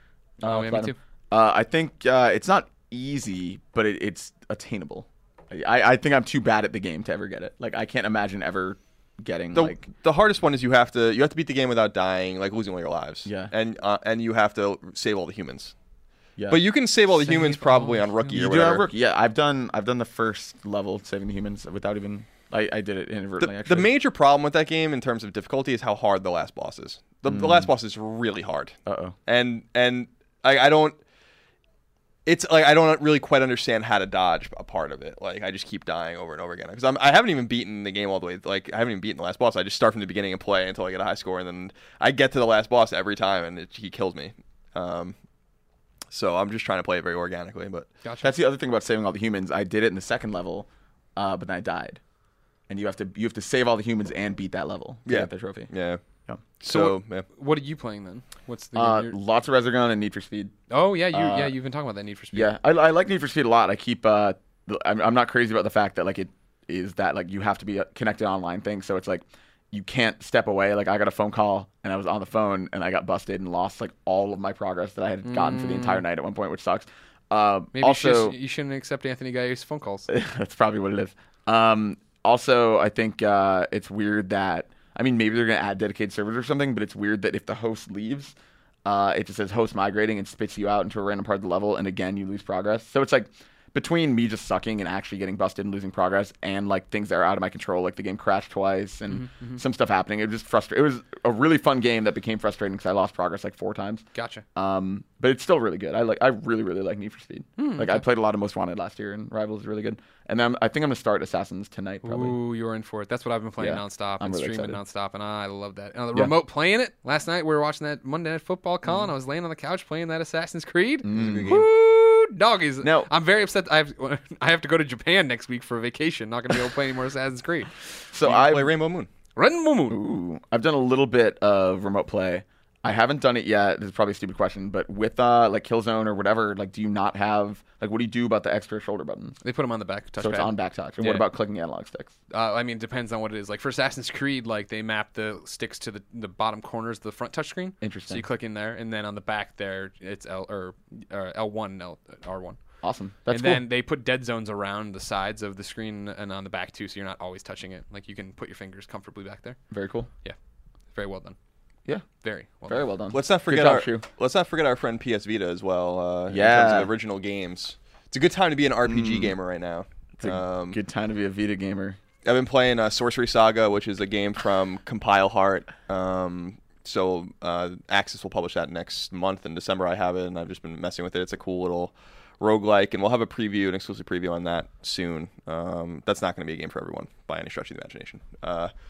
Uh, Oh, yeah, me Platinum. too. Uh, I think uh, it's not easy, but it, it's attainable. I, I think I'm too bad at the game to ever get it. Like I can't imagine ever getting the, like the hardest one is you have to you have to beat the game without dying, like losing all your lives. Yeah. and uh, and you have to save all the humans. yeah. But you can save all the Save humans all probably the on rookie humans. or You do whatever. have rookie. Yeah, I've done I've done the first level saving the humans without even I, I did it inadvertently The, actually. the major problem with that game in terms of difficulty is how hard the last boss is. The, the last boss is really hard. Uh-oh. And and I, I don't. It's like I don't really quite understand how to dodge a part of it. Like I just keep dying over and over again because I'm I haven't even beaten the game all the way. Like I haven't even beaten the last boss. I just start from the beginning and play until I get a high score, and then I get to the last boss every time, and it, he kills me. Um, so I'm just trying to play it very organically, but Gotcha. That's the other thing about saving all the humans. I did it in the second level, uh, but then I died. And you have to you have to save all the humans and beat that level to Yeah. get the trophy. yeah. Yeah. So, yeah. What are you playing then? What's the Uh, game you're- lots of Resogun and Need for Speed. Oh, yeah, you yeah, you've been talking about that Need for Speed. Yeah, I, I like Need for Speed a lot. I keep. Uh, th- I'm, I'm not crazy about the fact that like it is that like you have to be a connected online thing. So it's like you can't step away. Like I got a phone call and I was on the phone and I got busted and lost like all of my progress that I had gotten for the entire night at one point, which sucks. Um, Mm. Maybe you, also, should, you shouldn't accept Anthony Guy's phone calls. that's probably what it is. Um, also, I think uh, it's weird that I mean maybe they're gonna add dedicated servers or something, but it's weird that if the host leaves, uh, it just says host migrating and spits you out into a random part of the level, and again you lose progress. So it's like between me just sucking and actually getting busted and losing progress, and like things that are out of my control, like the game crashed twice and some stuff happening, it was just frustrating. It was a really fun game that became frustrating because I lost progress like four times. Gotcha. Um, but it's still really good. I like. I really, really like Need for Speed. Hmm, like I played a lot of Most Wanted last year, and Rivals is really good. And then I think I'm gonna start Assassins tonight. Probably. Ooh, you're in for it. That's what I've been playing Yeah, nonstop I'm and really streaming excited. nonstop, and I love that. And the Yeah. Mm-hmm. remote playing it last night. We were watching that Monday Night Football con. I was laying on the couch playing that Assassin's Creed. Woo, doggies. Now- I'm very upset. I have I have to go to Japan next week for a vacation. Not gonna be able to play any more Assassin's Creed. So I I play Rainbow Moon. Red and Moon. Ooh, I've done a little bit of remote play. I haven't done it yet. This is probably a stupid question, but with uh, like Killzone or whatever, like, do you not have like, what do you do about the extra shoulder button? They put them on the back touchpad. So it's on back touch. And Yeah. what about clicking analog sticks? uh, I mean, it depends on what it is. Like for Assassin's Creed, like they map the sticks to the, the bottom corners of the front touchscreen. So Interesting. you click in there, and then on the back there, it's L or uh, L1, L R1. Awesome. That's and cool. then they put dead zones around the sides of the screen and on the back too, so you're not always touching it. Like you can put your fingers comfortably back there. Very cool. Yeah, very well done. Yeah. Very well Very done. well done. Let's not Good forget job, our Shu. let's not forget our friend PS Vita as well. Uh, in Yeah. terms of original games, it's a good time to be an RPG gamer right now. It's a Um, good time to be a Vita gamer. I've been playing uh, Sorcery Saga, which is a game from Compile Heart. Um, so uh, Axis will publish that next month in December. I have it, and I've just been messing with it. It's a cool little roguelike, and we'll have a preview, an exclusive preview on that soon. Um, that's not going to be a game for everyone by any stretch of the imagination. Uh,